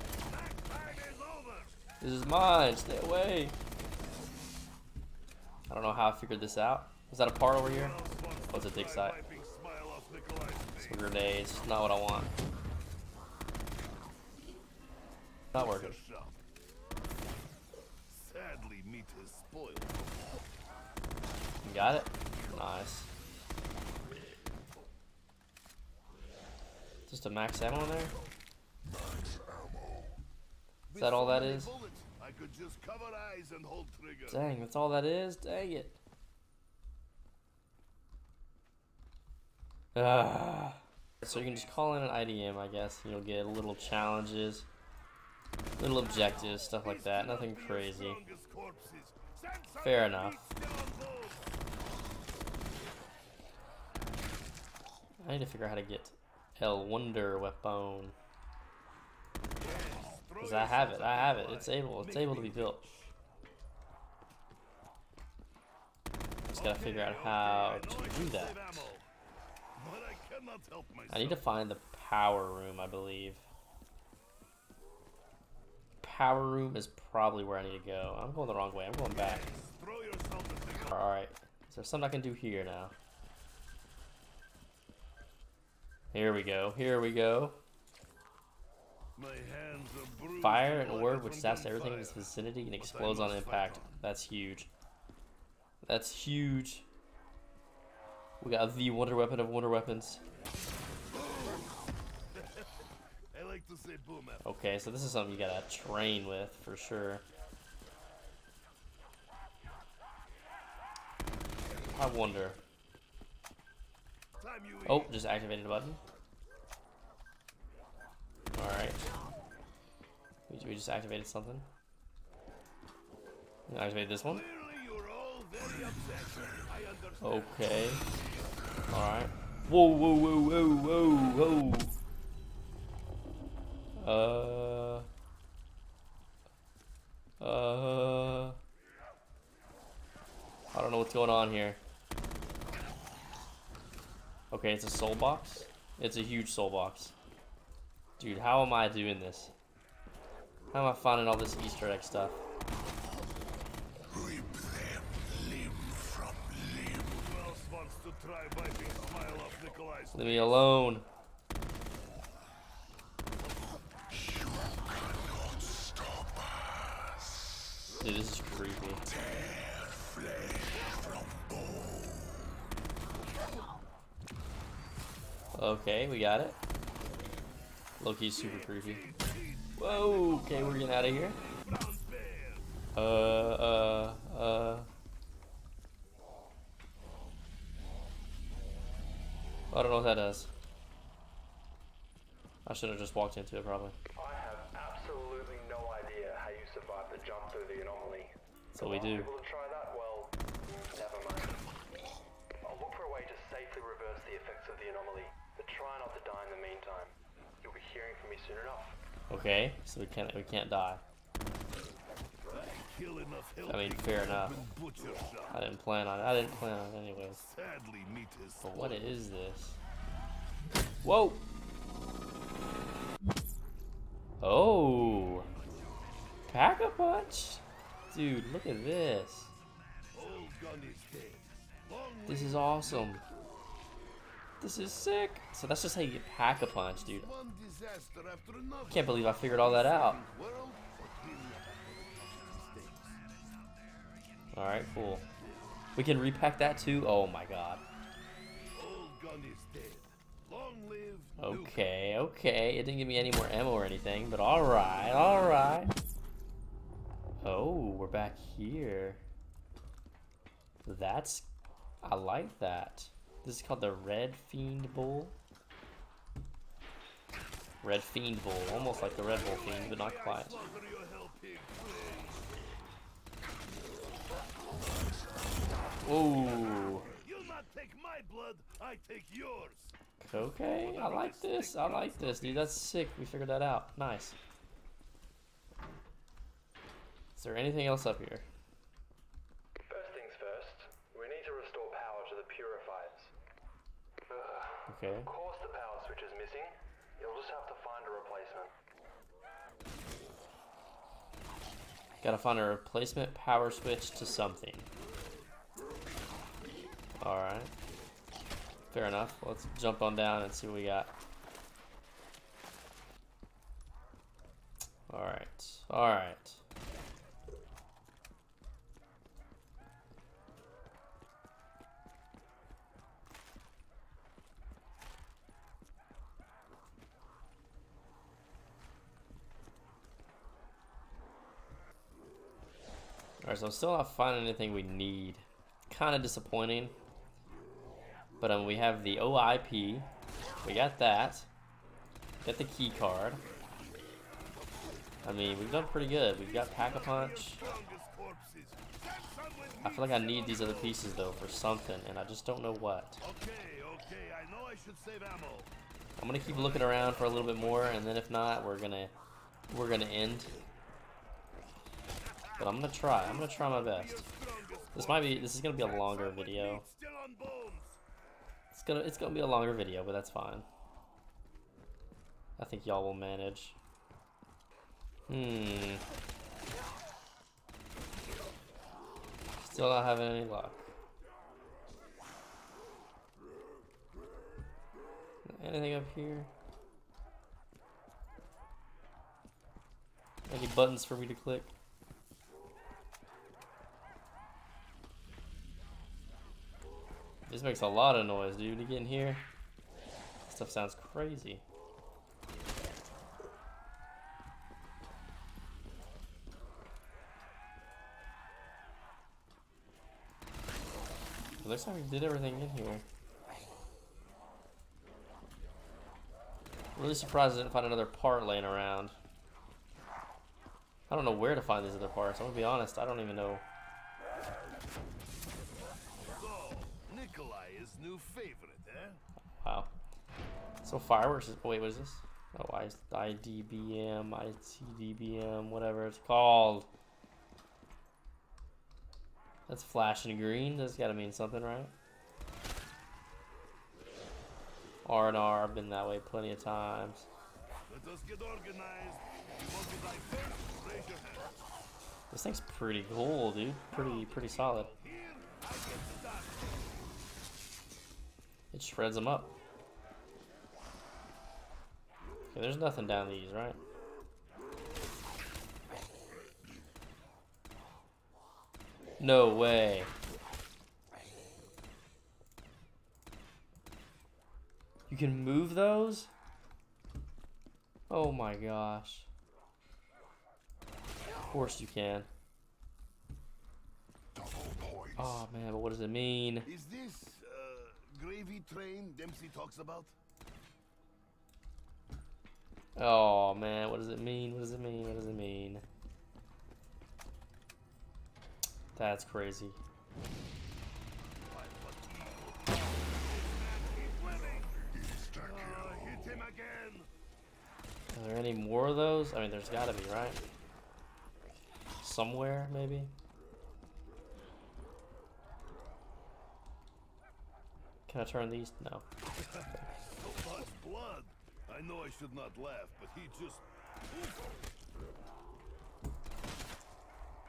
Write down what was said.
This is mine. Stay away. I don't know how I figured this out. Is that a part over here? Oh, it's a dig site. Some grenades. Not what I want. Not working. Sadly, meat is spoiled. You got it? Nice. Just a max ammo in there? Is that all that is? I could just cover eyes and hold trigger. Dang, that's all that is? Dang it. Ah. So you can just call in an IDM, I guess, you'll get little challenges, little objectives, stuff like that. Nothing crazy. Fair enough. I need to figure out how to get El Wonder Weapon. Because I have it, I have it. It's able, it's able to be built. Just gotta figure out how to do that. I need to find the power room, I believe. Power room is probably where I need to go. I'm going the wrong way. I'm going back. Alright. Is there something I can do here now? Here we go. Here we go. Fire an orb which zaps everything in its vicinity and explodes on impact. That's huge. That's huge. We got the wonder weapon of wonder weapons. I like to say boom. Okay, so this is something you gotta train with for sure. I wonder. Oh, just activated the button. Alright. We, we just activated something. We Activated this one. Okay. Alright. Whoa, whoa, whoa, whoa, whoa, whoa. Uh. Uh. I don't know what's going on here. Okay, it's a soul box. It's a huge soul box. Dude, how am I doing this? How am I finding all this Easter egg stuff? Who else wants to try wiping smile off Nikolai's Leave me alone. Dude, this is creepy. Okay, we got it. Loki's super creepy. Whoa, okay, we're getting out of here. Uh, uh, uh. I don't know what that does. I should have just walked into it probably. I have absolutely no idea how you survived the jump through the anomaly. What we do. Able to try that? Well, never mind. I'll look for a way to safely reverse the effects of the anomaly, but try not to die in the meantime. You'll be hearing from me soon enough. Okay, so we can't we can't die. I mean, fair enough. I didn't plan on it. I didn't plan on it anyways. But what is this? Whoa! Oh! Pack a punch? Dude, look at this. This is awesome. This is sick. So that's just how you get pack a punch, dude. one disaster after another. Can't believe I figured all that out. World for cleaning up mistakes. Alright, cool. We can repack that too? Oh my god. Old gun is dead. Long live Nuke. Okay, okay. It didn't give me any more ammo or anything, but alright, alright. Oh, we're back here. That's. I like that. This is called the Red Fiend Bull. Red Fiend Bull, almost like the Red Bull Fiend, but not quite. Ooh. You'll not take my blood, I take yours. Okay, I like this. I like this, dude. That's sick. We figured that out. Nice. Is there anything else up here? First things first, we need to restore power to the purifiers. Ugh. Okay. Of course the power switch is missing. You'll just have to find a replacement. Gotta find a replacement power switch to something. Alright. Fair enough. Let's jump on down and see what we got. Alright. Alright. Alright, so I'm still not finding anything we need. Kind of disappointing. But um, we have the OIP. We got that. Got the key card. I mean, we've done pretty good. We've got Pack-a-Punch. I feel like I need these other pieces, though, for something, and I just don't know what. I'm gonna keep looking around for a little bit more, and then if not, we're gonna we're gonna end. But I'm gonna try. I'm gonna try my best. This might be. This is gonna be a longer video. It's gonna it's gonna be a longer video, but that's fine. I think y'all will manage. Hmm. Still not having any luck. Anything up here? Any buttons for me to click? This makes a lot of noise, dude. To get in here, stuff sounds crazy. It looks like we did everything in here. Really surprised I didn't find another part laying around. I don't know where to find these other parts. I'm gonna be honest, I don't even know. New favorite, eh? Wow. So fireworks is wait, what is this? Oh, I, IDBM, ITDBM, whatever it's called. That's flashing green. That's got to mean something, right? R and R. I've been that way plenty of times. Let us get organized. You want to die first? Raise your hand. This thing's pretty cool, dude. Pretty, pretty solid. It shreds them up. Okay, there's nothing down these, right? No way. You can move those? Oh my gosh. Of course you can. Oh man, but what does it mean? Is this gravy train Dempsey talks about? Oh man, what does it mean? What does it mean? What does it mean? That's crazy. Are there any more of those? I mean, there's gotta be, right? Somewhere, maybe? Can I turn these? No. So much blood. I know I should not laugh, but he just.